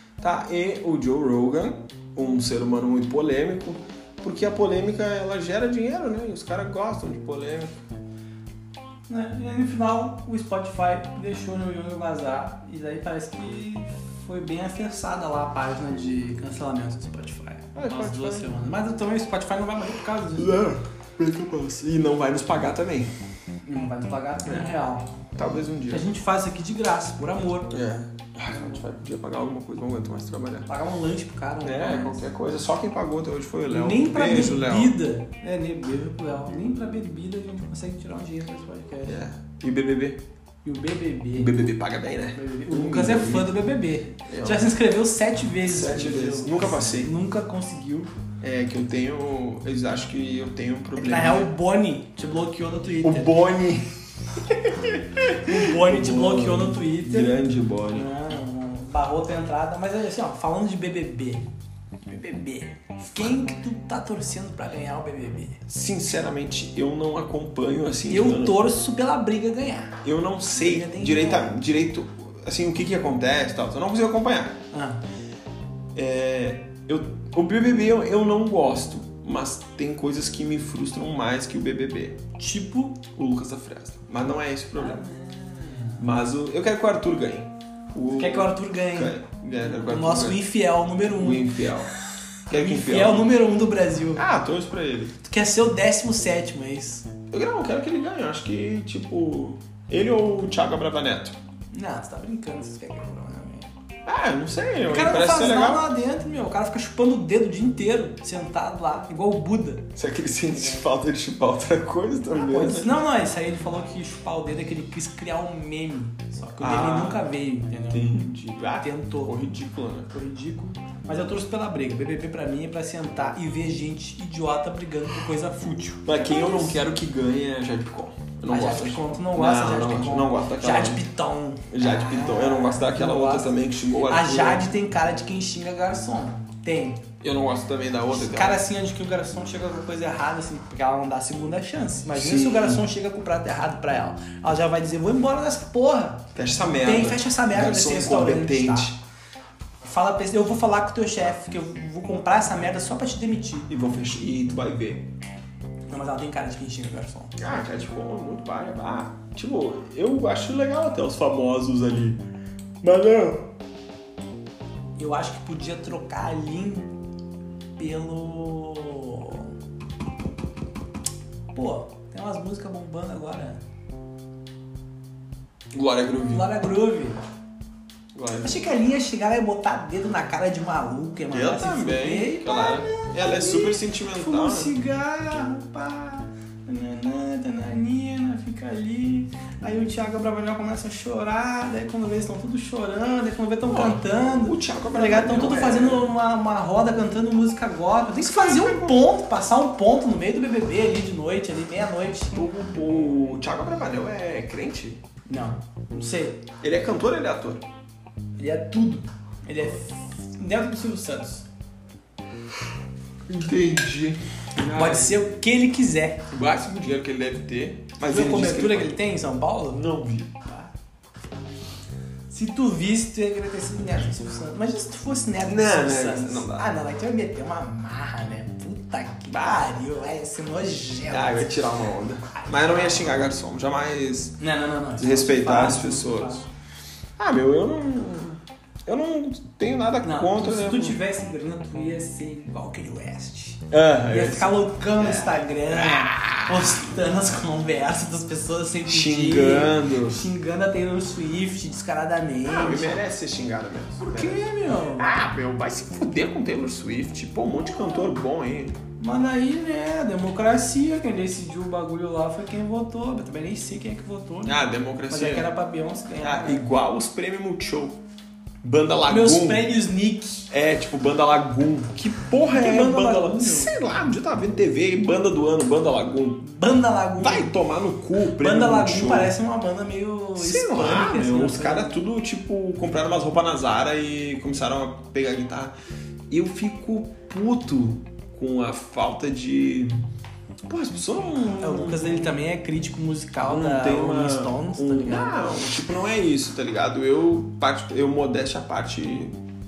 Tá, e o Joe Rogan, um ser humano muito polêmico, porque a polêmica ela gera dinheiro, né? E os caras gostam de polêmica. Né? E aí, no final, o Spotify deixou o Neil Young vazar. E daí parece que foi bem acessada lá a página de cancelamento do Spotify. Ah, Umas Spotify. duas semanas. Mas também o Spotify não vai morrer por causa disso. É, E não vai nos pagar também. Não vai nos pagar um real. Talvez um dia. A gente faz isso aqui de graça, por amor. É. Ai, a gente vai podia pagar alguma coisa, não aguento mais trabalhar. Pagar um lanche pro cara. um É, lanche. qualquer coisa. Só quem pagou até hoje foi o Léo. nem pra Beijo, Léo. bebida. É, nem beijo pro Léo. Nem pra bebida a gente consegue tirar um dinheiro desse podcast. É. E BBB? E o BBB. O BBB paga bem, né? BBB. O Lucas é fã do BBB. Já se inscreveu sete vezes. Então. Sete meu vezes. Deus. Nunca passei. Nunca conseguiu. É que eu tenho. Eles acham que eu tenho um Na problema. real, o Boni te bloqueou no o Twitter. Boni. O Boni te o bloqueou Boni. no Twitter. Né? Grande Boni. Não, barrou tua entrada. Mas assim, ó, falando de BBB. BBB. Quem que tu tá torcendo pra ganhar o BBB? Sinceramente, eu não acompanho assim. Eu torço pela briga ganhar. Eu não sei Ainda tem direita, direito, assim, o que que acontece e tal. Eu não consigo acompanhar. Ah, É, eu, o BBB eu, eu não gosto, mas tem coisas que me frustram mais que o BBB. tipo, O Lucas da Fresta. Mas não é esse o problema. Mas o- eu quero que o Arthur ganhe. O, Ah. quer que o Arthur ganhe? ganhe? É, eu quero que O Arthur nosso ganhe. infiel número um. O infiel. Quero que o Infiel infiel. número um do Brasil. Ah, torço pra ele. Tu quer ser o 17, é isso? Eu não, eu quero que ele ganhe. Eu acho que, tipo, ele ou o Thiago Abrava Neto. Não, tu tá brincando, vocês querem que eu ganhe, né? Ah, eu não sei. O cara não parece faz ser nada legal. lá dentro, meu. O cara fica chupando o dedo o dia inteiro, sentado lá, igual o Buda. Será que ele sente falta de chupar outra coisa também? Pois- Não, não, isso aí ele falou que chupar o dedo é que ele quis criar um meme. Só que o Ah. meme nunca veio, entendeu? Entendi. Ah, Tentou. Ficou ridículo, né? Foi ridículo. Mas eu torço pela briga. BBB pra mim é pra sentar e ver gente idiota brigando por coisa fútil. Pra quem eu não quero que ganhe é Jade Picon. Eu não Mas gosto. Jade Picon, Ah, tu não gosta não, de Jade não, Picon? não gosto daquela. Jade Piton. Ah, Jade Picon. Eu não gosto daquela Não outra gosto. também que xingou o A Arthur. Jade tem cara de quem xinga garçom. Tem. Eu não gosto também da outra. Cara, assim, onde que o garçom chega com coisa errada, assim, porque ela não dá a segunda chance. Imagina Sim. se o garçom chega com o prato errado pra ela. Ela já vai dizer, vou embora dessa porra. Fecha essa merda. Tem, fecha essa merda Garçom desse restaurante, tá? incompetente. Fala pra esse, eu vou falar com o teu chefe, que eu vou comprar essa merda só pra te demitir. E vão fechar. E tu vai ver. Não, mas ela tem cara de quem xinga o garçom. Ah, Jade Picon é muito paga. Ah, tipo, eu acho legal até os famosos ali. Mas não. Eu acho que podia trocar a Lin pelo... Pô, tem umas músicas bombando agora. Glória Groove. Glória Groove. Glória Groove. Achei que a Lin ia chegar lá e botar dedo na cara de maluco, ia mandar Eu se fuder também. e né? Ela, ela é super Fuma sentimental. um né? cigarro, pá. Nananã, tananina, fica ali. Aí o Thiago Abravanel começa a chorar, daí quando vê eles estão tudo chorando, daí quando vê estão cantando. O Thiago Tá ligado? Estão Abravanel tudo é- fazendo uma, uma roda cantando música gótica. Tem que fazer um ponto, passar um ponto no meio do BBB ali de noite, ali meia-noite. O, o, o Thiago Abravanel é crente? Não, não sei. Ele é cantor ou ele é ator? Ele é tudo. Ele é neto do Silvio Santos. Entendi. Ah, Pode ser o que ele quiser. O máximo dinheiro que ele deve ter. Mas Viu a ele cobertura que disse ele tem em São Paulo? Ah. Não vi. Se tu visse, tu ia querer ter sido neto do Silvio Santos. Imagina se tu fosse neto do Não, Silvio não, Santos. não dá. Ah, não, mas tu ia meter uma marra, né? Puta que pariu, vai ser nojento. Ah, eu ia tirar uma onda. Mas eu não ia xingar garçom, jamais. Não, não, não. não. Desrespeitar as Fala, pessoas. fala. Ah, meu, eu não. Eu não tenho nada Não, contra. se né? tu tivesse grana, tu ia ser igual aquele West. Ah, Ia eu- ficar loucão no Instagram, Ah. postando as conversas das pessoas sem pedir. Xingando. Xingando a Taylor Swift descaradamente. Ah, me merece ser xingado mesmo. É. Por que, meu? Ah, meu, vai se fuder com Taylor Swift. Pô, um monte de cantor bom, hein? Mas daí, né, democracia, quem decidiu o bagulho lá foi quem votou. Eu também nem sei quem é que votou, né? Ah, Mas democracia. é que era pra Beyoncé ganhar. Ah, né? igual os prêmios Multishow. Banda Lagoon. Meus prêmios Nick. É, tipo, Banda Lagoon. Que porra Que é Banda Banda, Lagoon, Lagoon? meu? Sei lá, um dia eu tava vendo TV, Banda do Ano, Banda Lagoon. Banda Lagoon. Vai tomar no cu, o prêmio Banda Lagoon Multishow. parece uma banda meio Sei hispânica, lá, meu, assim, né? os caras tudo, tipo, compraram umas roupas na Zara e começaram a pegar guitarra. Eu fico puto com a falta de... Pô, as pessoas não... É, O Lucas, ele também é crítico musical Não da tem Rolling uma- Stones, tá um- ligado? Não, tipo, não é isso, tá ligado? Eu, parte, eu modéstia à parte.